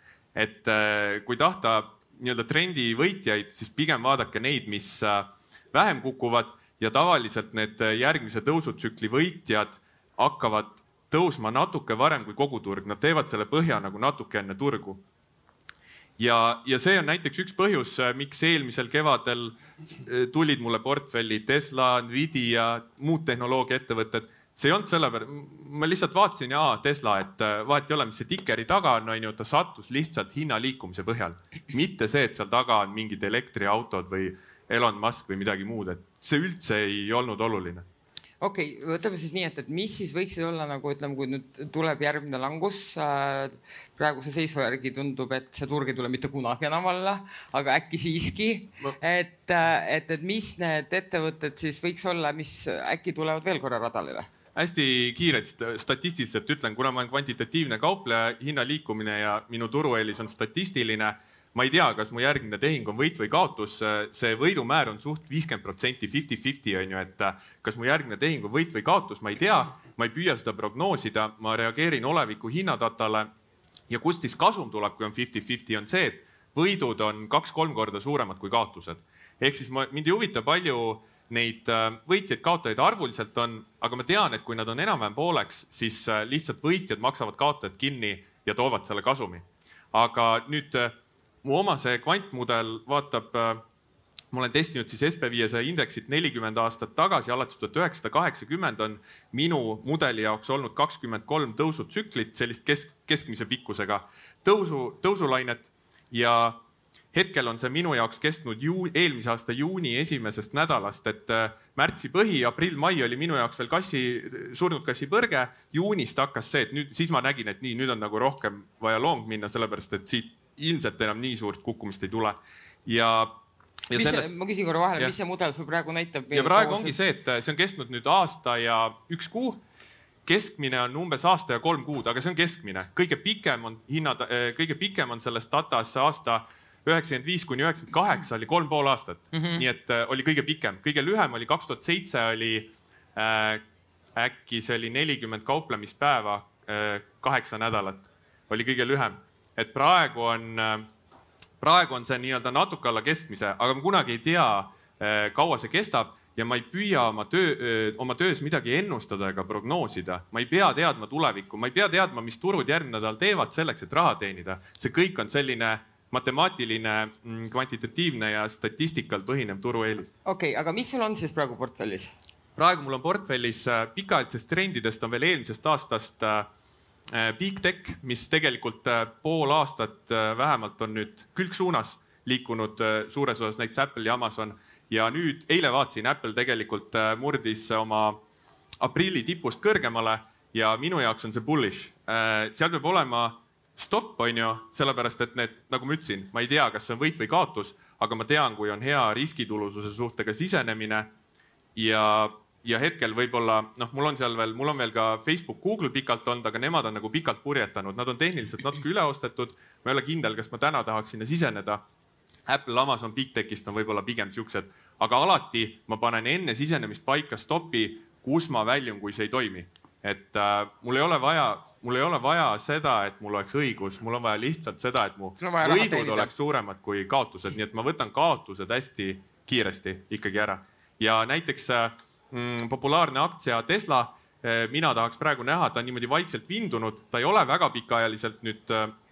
et äh, kui tahta nii-öelda trendi võitjaid, siis pigem vaadake neid, mis äh, vähem kukuvad ja tavaliselt need järgmise tõusutsükli võitjad hakkavad tõusma natuke varem kui koguturg, nad teevad selle põhja nagu natuke enne turgu ja, ja see on näiteks üks põhjus, äh, miks eelmisel kevadel äh, tulid mulle portfelli Tesla, Nvidia, muud tehnoloogiaettevõtted. see ei olnud sellepärast, ma lihtsalt vaatasin ja Tesla, et äh, vahet ei ole, mis see tikeri taga on, on ju, ta sattus lihtsalt hinna liikumise põhjal. mitte see, et seal taga on mingid elektriautod või Elon Musk või midagi muud, et see üldse ei olnud oluline okei okay,, võtame siis nii, et, et mis siis võiksid olla nagu ütleme, kui nüüd tuleb järgmine langus äh,. praeguse seisu järgi tundub, et see turg ei tule mitte kunagi enam alla, aga äkki siiski no.. et, äh, et, et mis need ettevõtted siis võiks olla, mis äkki tulevad veel korra radalile? hästi kiirelt statistiliselt ütlen, kuna ma olen kvantitatiivne kaupleja, hinna liikumine ja minu turueelis on statistiline ma ei tea, kas mu järgmine tehing on võit või kaotus, see võidumäär on suht viiskümmend protsenti, fifty-fifty on ju, et kas mu järgmine tehing on võit või kaotus, ma ei tea, ma ei püüa seda prognoosida, ma reageerin oleviku hinnadatale ja kust siis kasum tuleb, kui on fifty-fifty, on see, et võidud on kaks-kolm korda suuremad kui kaotused. ehk siis ma, mind ei huvita, palju neid äh, võitjaid-kaotajaid arvuliselt on, aga ma tean, et kui nad on enam-vähem pooleks, siis äh, lihtsalt võitjad maksavad kaotajad kinni ja toovad selle kasumi. aga nüüd äh, mu oma see kvantmudel vaatab, ma olen testinud siis SB viiesaja indeksit nelikümmend aastat tagasi, alates tuhat üheksasada kaheksakümmend on minu mudeli jaoks olnud kakskümmend kolm tõusutsüklit, sellist kesk, keskmise pikkusega tõusu, tõusulainet ja hetkel on see minu jaoks kestnud juu, eelmise aasta juuni esimesest nädalast, et äh, märtsi põhi, aprill-mai oli minu jaoks veel kassi, surnud kassi põrge. juunist hakkas see, et nüüd, siis ma nägin, et nii, nüüd on nagu rohkem vaja long minna, sellepärast et siit ilmselt enam nii suurt kukkumist ei tule. ja ja mis sellest... ma küsin korra vahele, mis see mudel sul praegu näitab? ja praegu ongi see, et see on kestnud nüüd aasta ja üks kuu. keskmine on umbes aasta ja kolm kuud, aga see on keskmine, kõige pikem on hinnad, äh, kõige pikem on selles datas aasta üheksakümmend viis kuni üheksakümmend kaheksa oli kolm pool aastat mm. -hmm. nii et äh, oli kõige pikem, kõige lühem oli kaks tuhat seitse oli äh, äkki see oli nelikümmend kauplemispäeva äh,, kaheksa nädalat oli kõige lühem. Et praegu on äh,, praegu on see nii-öelda natuke alla keskmise, aga ma kunagi ei tea äh,, kaua see kestab ja ma ei püüa oma töö, äh, oma töös midagi ennustada ega prognoosida. ma ei pea teadma tulevikku, ma ei pea teadma, mis turud järgmine nädal teevad selleks, et raha teenida. see kõik on selline matemaatiline, mm, kvantitatiivne ja statistikal põhinev turueelis. okei okay,, aga mis sul on siis praegu portfellis? praegu mul on portfellis pikaajalistest trendidest on veel eelmisest aastast äh, Big Tech, mis tegelikult pool aastat vähemalt on nüüd külgsuunas liikunud suures osas näiteks Apple ja Amazon ja nüüd eile vaatasin, Apple tegelikult murdis oma aprilli tipust kõrgemale ja minu jaoks on see bullish. seal peab olema stopp, on ju, sellepärast et need, nagu ma ütlesin, ma ei tea, kas see on võit või kaotus, aga ma tean, kui on hea riskitulususe suhtega sisenemine ja, ja hetkel võib-olla noh, mul on seal veel, mul on veel ka Facebook, Google pikalt olnud, aga nemad on nagu pikalt purjetanud, nad on tehniliselt natuke üle ostetud. ma ei ole kindel, kas ma täna tahaks sinna siseneda. Apple, Amazon, Big Techist on võib-olla pigem siuksed, aga alati ma panen enne sisenemist paika stopi, kus ma väljun, kui see ei toimi et äh, mul ei ole vaja, mul ei ole vaja seda, et mul oleks õigus, mul on vaja lihtsalt seda, et mu võidud oleks suuremad kui kaotused, nii et ma võtan kaotused hästi kiiresti ikkagi ära. ja näiteks äh, populaarne aktsia Tesla äh,, mina tahaks praegu näha, ta on niimoodi vaikselt vindunud, ta ei ole väga pikaajaliselt nüüd äh,